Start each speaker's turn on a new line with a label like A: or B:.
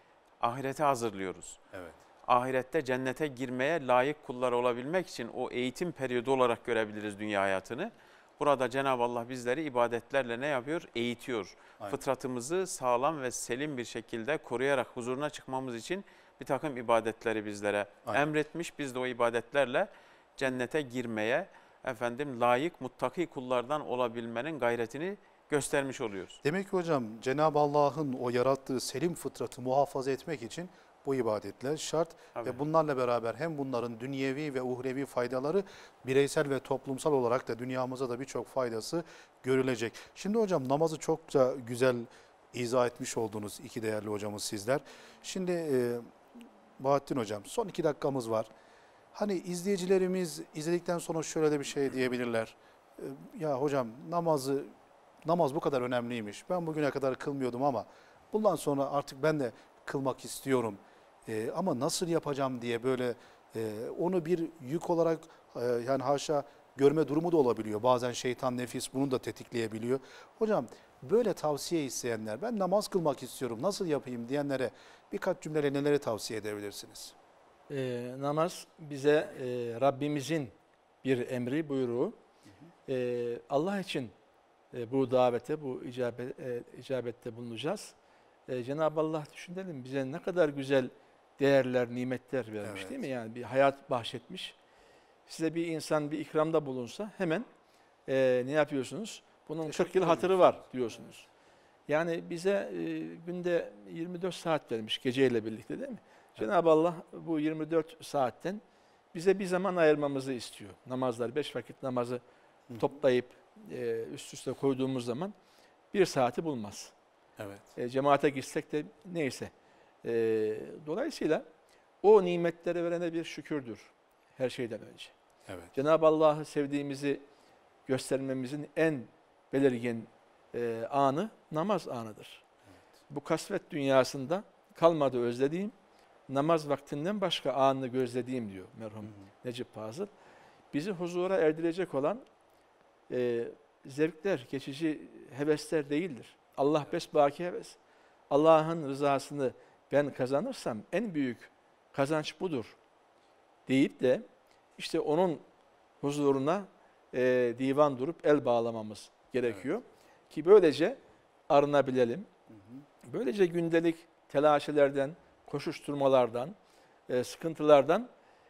A: ahirete hazırlıyoruz.
B: Evet.
A: Ahirette cennete girmeye layık kullar olabilmek için o eğitim periyodu olarak görebiliriz dünya hayatını. Burada Cenab-ı Allah bizleri ibadetlerle ne yapıyor? Eğitiyor.
B: Aynen.
A: Fıtratımızı sağlam ve selim bir şekilde koruyarak huzuruna çıkmamız için bir takım ibadetleri bizlere
B: Aynen.
A: emretmiş. Biz de o ibadetlerle cennete girmeye efendim layık muttaki kullardan olabilmenin gayretini göstermiş oluyoruz.
B: Demek ki hocam Cenab-ı Allah'ın o yarattığı selim fıtratı muhafaza etmek için bu ibadetler şart
A: Tabii.
B: ve bunlarla beraber hem bunların dünyevi ve uhrevi faydaları bireysel ve toplumsal olarak da dünyamıza da birçok faydası görülecek. Şimdi hocam namazı çokça güzel izah etmiş oldunuz iki değerli hocamız sizler. Şimdi e, Bahattin hocam son iki dakikamız var. Hani izleyicilerimiz izledikten sonra şöyle de bir şey diyebilirler. E, Ya hocam namazı namaz bu kadar önemliymiş. Ben bugüne kadar kılmıyordum ama bundan sonra artık ben de kılmak istiyorum. Ee, ama nasıl yapacağım diye böyle e, onu bir yük olarak e, yani haşa görme durumu da olabiliyor. Bazen şeytan nefis bunu da tetikleyebiliyor. Hocam böyle tavsiye isteyenler ben namaz kılmak istiyorum nasıl yapayım diyenlere birkaç cümleyle neleri tavsiye edebilirsiniz?
C: Ee, namaz bize e, Rabbimizin bir emri, buyruğu. Ee, Allah için e, bu davete, bu icabet, e, icabette bulunacağız. E, Cenab-ı Allah düşünelim bize ne kadar güzel değerler, nimetler vermiş
B: Evet.
C: değil mi? Yani bir hayat bahşetmiş. Size bir insan bir ikramda bulunsa hemen e, ne yapıyorsunuz? Bunun 40
B: Teşekkür
C: yıl hatırı var diyorsunuz. Yani bize e, günde 24 saat vermiş geceyle birlikte değil mi? Cenab-ı Allah bu 24 saatten bize bir zaman ayırmamızı istiyor. Namazlar, beş vakit namazı toplayıp e, üst üste koyduğumuz zaman bir saati bulmaz.
B: Evet.
C: E, cemaate gitsek de neyse. E, dolayısıyla o nimetleri verene bir şükürdür her şeyden önce.
B: Evet.
C: Cenab-ı Allah'ı sevdiğimizi göstermemizin en belirgin e, anı namaz anıdır. Bu kasvet dünyasında kalmadı özlediğim, namaz vaktinden başka anını gözlediğim diyor merhum Necip Fazıl. Bizi huzura erdirecek olan e, zevkler, geçici hevesler değildir. Allah besbaki heves. Allah'ın rızasını ben kazanırsam en büyük kazanç budur deyip de işte onun huzuruna e, divan durup el bağlamamız gerekiyor. Ki böylece arınabilelim. Böylece gündelik telaşelerden, koşuşturmalardan, e, sıkıntılardan